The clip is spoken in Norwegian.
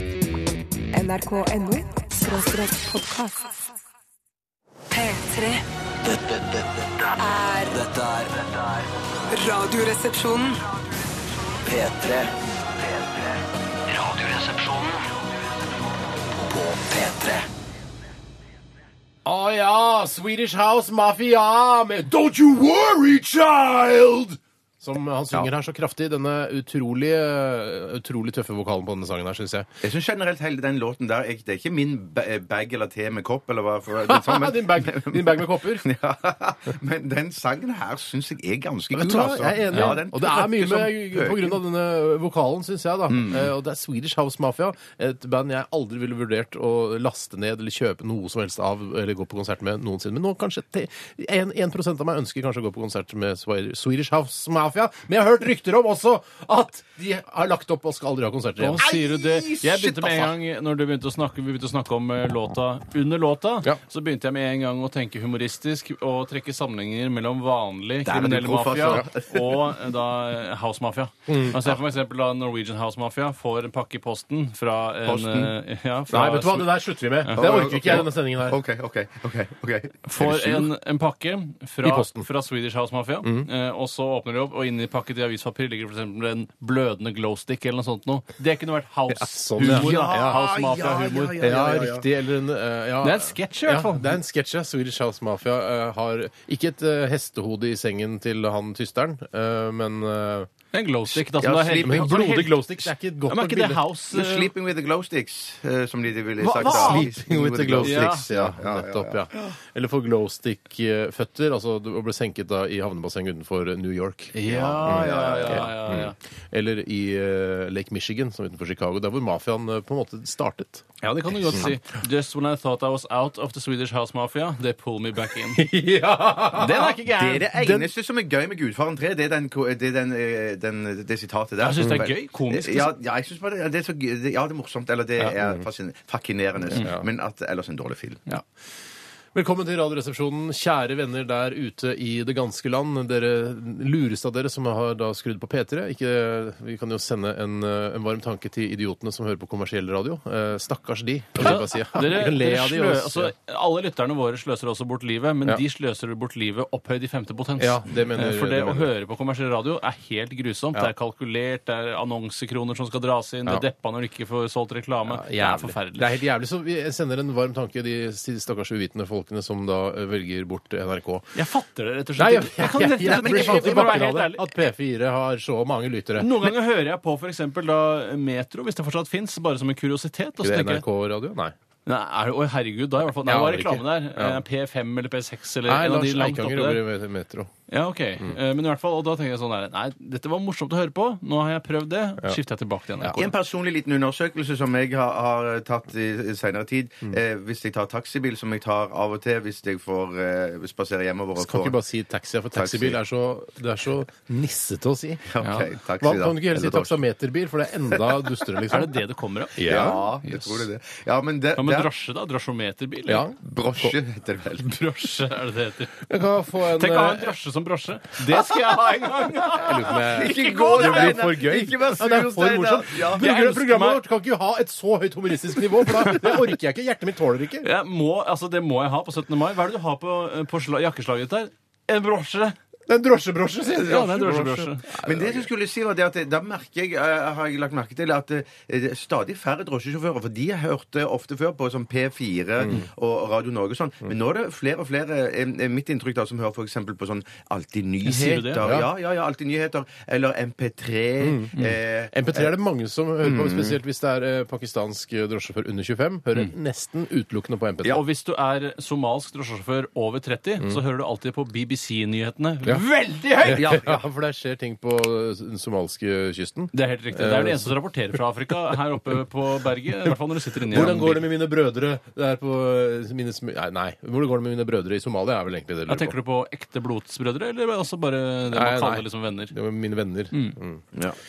NRK.no skråstrek podkast. P3 Dette, dette, dette, er dette er dette er Radioresepsjonen. P3. P3. Radioresepsjonen på P3. Å ja! Swedish House Mafia med Don't You Worry Child! Som han synger her så kraftig. Denne utrolig, eh, utrolig tøffe vokalen på denne sangen her, syns jeg. Jeg synes generelt hele den låten der jeg, Det er ikke min ba- eh, bag eller te med kopp eller hva for den sånn, men- Din bag- din bag med kopper. ja, men den sangen her syns jeg er ganske kul, Vet du hva? altså. Jeg er enig. Ja, den og det er mye trykker som med på grunn av denne vokalen, syns jeg, da. Eh, og det er Swedish House Mafia, et band jeg aldri ville vurdert å laste ned eller kjøpe noe som helst av eller gå på konsert med noensinne. Men nå kanskje te- en- 1 av meg ønsker kanskje å gå på konsert med Swe- Swedish House Mafia. Men jeg har hørt rykter om også at de har lagt opp og skal aldri ha konserter Nå igjen. sier du det. Jeg begynte med en altså. gang Når du begynte å snakke, vi begynte å snakke om eh, låta under låta, Ja. så begynte jeg med en gang å tenke humoristisk og trekke sammenhenger mellom vanlig er du kriminell proff, mafia altså. og eh, da eh, house mafia. Mm. Man ser for eksempel da Norwegian House Mafia får en pakke i posten fra en Posten? eh, Ja, fra Nei, vet du hva, det der slutter vi med. Det orker ikke jeg i denne sendingen her. OK, OK. ok, ok. Er du Får sur? en, en pakke I fra, posten. Mm. fra Swedish House Mafia, eh, og så åpner de opp, og inni pakket i avispapir ligger f.eks. en blødende glowstick eller noe sånt noe. Det kunne vært sånn, ja. house-humor. Ja, house mafia-humor. Ja, riktig. Eller en eh, ja. Det er en sketsj, i hvert fall. Ja, det er en sketsj. ja. Swedish House Mafia eh, har ikke et eh, hestehode i sengen til han tysteren, eh, men eh, En glowstick, da. Ja, Som det er slip- helt, Men altså, blodig helt- glowstick det er ikke et Ja, godt men er ikke det bilde. house The eh, Sleeping with the glow sticks, eh, som de ville Hva- sagt. hva da. annet? Sleeping with the glow sticks, ja. ja, ja, Nettopp, ja. Eller for glowstick-føtter, altså å bli senket da i havnebasseng utenfor New York. Ja, ja, ja. ja, Mm. ja. Eller i eh, Lake Michigan, som er utenfor Chicago. Der hvor mafiaen eh, på en måte startet. ja, det kan du godt si. Just when I thought I was out of the Swedish House Mafia, they pull me back in. Den er ikke Det er gæren. det eneste som er gøy med Gudfaren 3. Det er, den, ko- det, er den, eh, den, det sitatet der. Mm. Jeg synes det er gøy, komisk, liksom. Ja, ja, jeg synes bare det, det er så gøy. Det, ja, det er morsomt. Eller det er fascin- fascinerende. Men at, ellers en dårlig film. Velkommen til Radioresepsjonen, kjære venner der ute i det ganske land. Dere lureste av dere som har da skrudd på P3. Ikke, vi kan jo sende en, eh, en varm tanke til idiotene som hører på kommersiell radio. Eh, stakkars de. kan jeg bare si. Vi Dere, kan le dere av de slø, også. altså, alle lytterne våre sløser også bort livet, men Ja. de sløser bort livet opphøyd i femte potens. Ja, det mener- Eh, For det, det å mener. høre på kommersiell radio er helt grusomt. Det er kalkulert, det er annonsekroner som skal dras inn, det Ja. deppa når du ikke får solgt reklame. Jævlig. det er Det er forferdelig. helt jævlig. Så vi sender en varm tanke til de stakkars uvitende folkene som da eh, velger bort NRK. Jeg fatter det rett og Nei, slett jeg, ikke. jeg, kan jeg, rett jeg, og slett blir ikke- faktisk jeg må være bakken helt av det. ærlig. At P4 har så mange lyttere. Noen ganger hører jeg på for eksempel, da Metro, hvis det fortsatt fins, bare som en kuriositet. Og Ikke så det tenker jeg, NRK-radio? Nei. nei, er, å, herregud, da er i hvert fall, nei, Ja, det var det er reklame der. Ja. Eh, P5 eller P6 eller Nei, en av de Lars Eh, langt Eikanger oppi der. jobber i Metro. Ja, ok. Eh, Men i hvert fall, og da tenker jeg sånn der, nei, dette var morsomt å høre på, nå har jeg prøvd det, skifter jeg tilbake til NRK. I en personlig liten undersøkelse som jeg har, har eh, tatt i senere tid eh, Hvis jeg tar taxibil, som jeg tar av og til hvis jeg får eh, spasere hjemover og Kan får- ikke bare si taxi, for taxibil er så, det er så nissete å si. Ok, taxi, Hva, da. kan du ikke heller si Eller dorsk. taksameterbil, for det er enda dustere, liksom. Er det det det kommer av? Ja, jeg tror det er det. Ja, men det, Ja, det men er- drosje da? Drosjometerbil? Ja. Brosje heter det vel. Drosje er det det heter. Jeg kan få en, Tenk å ha en eh, drosje som drosje. Det skal jeg ha en gang! jeg lurer på om jeg- Ikke gå den Det veien! blir for gøy. Ikke vær sur, Ja, det er for Steinar. morsomt. Ja. Programmet- Jeg ønsker Programmet meg- vårt kan ikke ha et så høyt humoristisk nivå, for da det orker jeg ikke. Hjertet mitt tåler ikke. Jeg må, altså, det må jeg ha på 17. mai. Hva er det du har på, eh, på sla jakkeslaget ditt der? En brosje! Det er en drosjebrosje, sier du. Ja, det er en drosjebrosje. Men det jeg skulle si var det at da merker jeg, eh, har jeg lagt merke til at eh, det er stadig færre drosjesjåfører. For de hørte ofte før på sånn P4 Mm. og Radio Norge og sånn. Men nå er det flere og flere, eh, er mitt inntrykk da, som hører f.eks. på sånn Alltid Sier du det? nyheter. Ja, ja, ja, Alltid nyheter. Eller MP3. Mm, Eh, MP3 er det mange som hører Mm. på, spesielt hvis det er eh, pakistansk eh, drosjesjåfør under 25. Hører Mm. nesten utelukkende på MP3. Og hvis du er somalsk drosjesjåfør over 30, så hører du alltid på BBC-nyhetene. Mm. Ja. veldig høyt! Ja, for der skjer ting på eh, den somaliske kysten. Det er helt riktig. Det Eh, er det eneste som rapporterer fra Afrika her oppe på berget. I hvert fall når du sitter inne i Hvordan går det med mine brødre der på eh, mine sm nei, nei, hvordan går det med mine brødre i Somalia? er vel egentlig det ja, Tenker du på ekte blodsbrødre, eller også bare det man Nei, nei. kaller liksom venner? Det var mine venner. Mm. Ja.